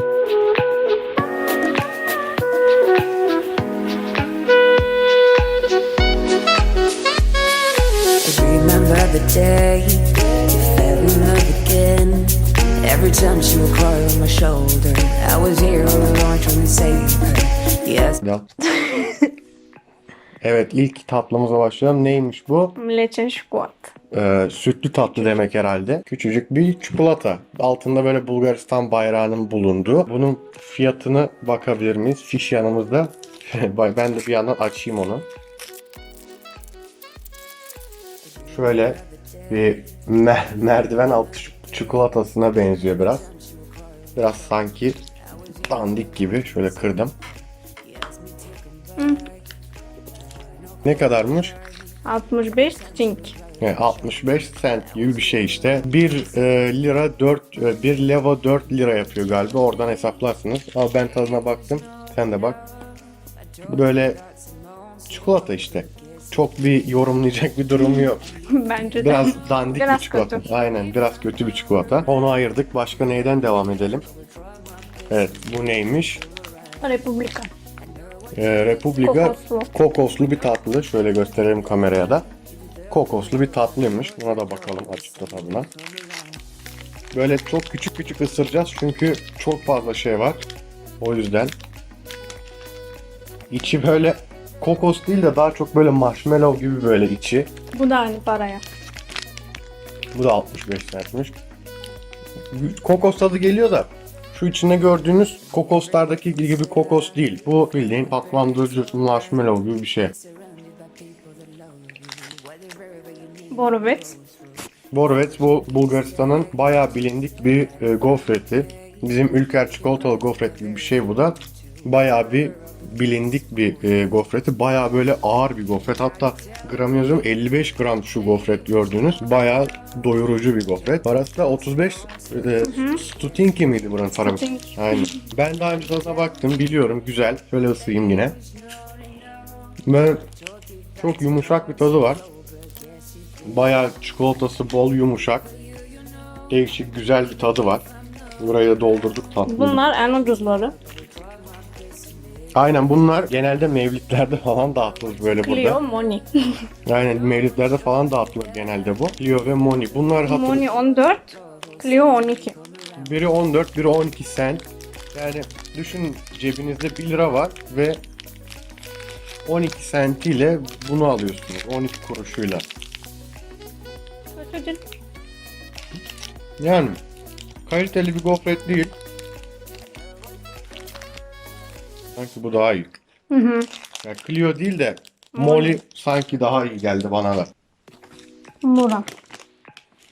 The day you fell in love again. Every time she would cry on my shoulder, I was here all alone trying to save her. Yes. Evet ilk tatlımıza başlayalım. Neymiş bu? Mlečen škot. Ee, sütlü tatlı demek herhalde. Küçücük bir çikolata. Altında böyle Bulgaristan bayrağının bulunduğu. Bunun fiyatını bakabilir miyiz? Fiş yanımızda. Ben de bir yandan açayım onu. Şöyle bir mer- merdiven altı çik- çikolatasına benziyor biraz. Biraz sanki dandik gibi. Şöyle kırdım. Ne kadarmış? 65 stink. Yani 65 cent gibi bir şey işte. 1 lira 4 e, 1 leva 4 lira yapıyor galiba. Oradan hesaplarsınız. Ama ben tadına baktım. Sen de bak. Böyle çikolata işte. Çok bir yorumlayacak bir durum yok. Bence de. Biraz dandik Biraz bir çikolata. kötü. Aynen biraz kötü bir çikolata. Onu ayırdık. Başka neyden devam edelim? Evet bu neymiş? Republika. Ee, Republika Kokoslu. kokoslu bir tatlı. Şöyle gösterelim kameraya da. Kokoslu bir tatlıymış. Buna da bakalım açıkta tadına. Böyle çok küçük küçük ısıracağız çünkü çok fazla şey var. O yüzden. İçi böyle kokos değil de daha çok böyle marshmallow gibi böyle içi. Bu da aynı paraya. Bu da 65 centmiş. Kokos tadı geliyor da şu içinde gördüğünüz kokoslardaki gibi kokos değil. Bu bildiğin tatlandırıcı marshmallow gibi bir şey. Borovec. Borvet bu Bulgaristan'ın bayağı bilindik bir e, gofreti. Bizim Ülker çikolatalı gofret gibi bir şey bu da. Bayağı bir bilindik bir e, gofreti. Bayağı böyle ağır bir gofret. Hatta gram yazıyorum 55 gram şu gofret gördüğünüz. Bayağı doyurucu bir gofret. Parası da 35 e, Stutinki miydi buranın? Stutinki. Aynen. Ben daha önce tadına baktım biliyorum güzel. Şöyle ısıyayım yine. Ve çok yumuşak bir tadı var. Bayağı çikolatası bol yumuşak. Değişik güzel bir tadı var. Burayı da doldurduk tatlı. Bunlar en ucuzları. Aynen bunlar genelde mevlitlerde falan dağıtılır böyle Clio burada. Moni. Aynen mevlitlerde falan dağıtılır genelde bu. Clio ve Moni. Bunlar hatır... Moni 14, Clio 12. Biri 14, biri 12 cent. Yani düşün cebinizde 1 lira var ve 12 sentiyle bunu alıyorsunuz. 12 kuruşuyla. Yani kaliteli bir gofret değil. Sanki bu daha iyi. Hı hı. Ya Clio değil de Molly sanki daha iyi geldi bana da. Mura.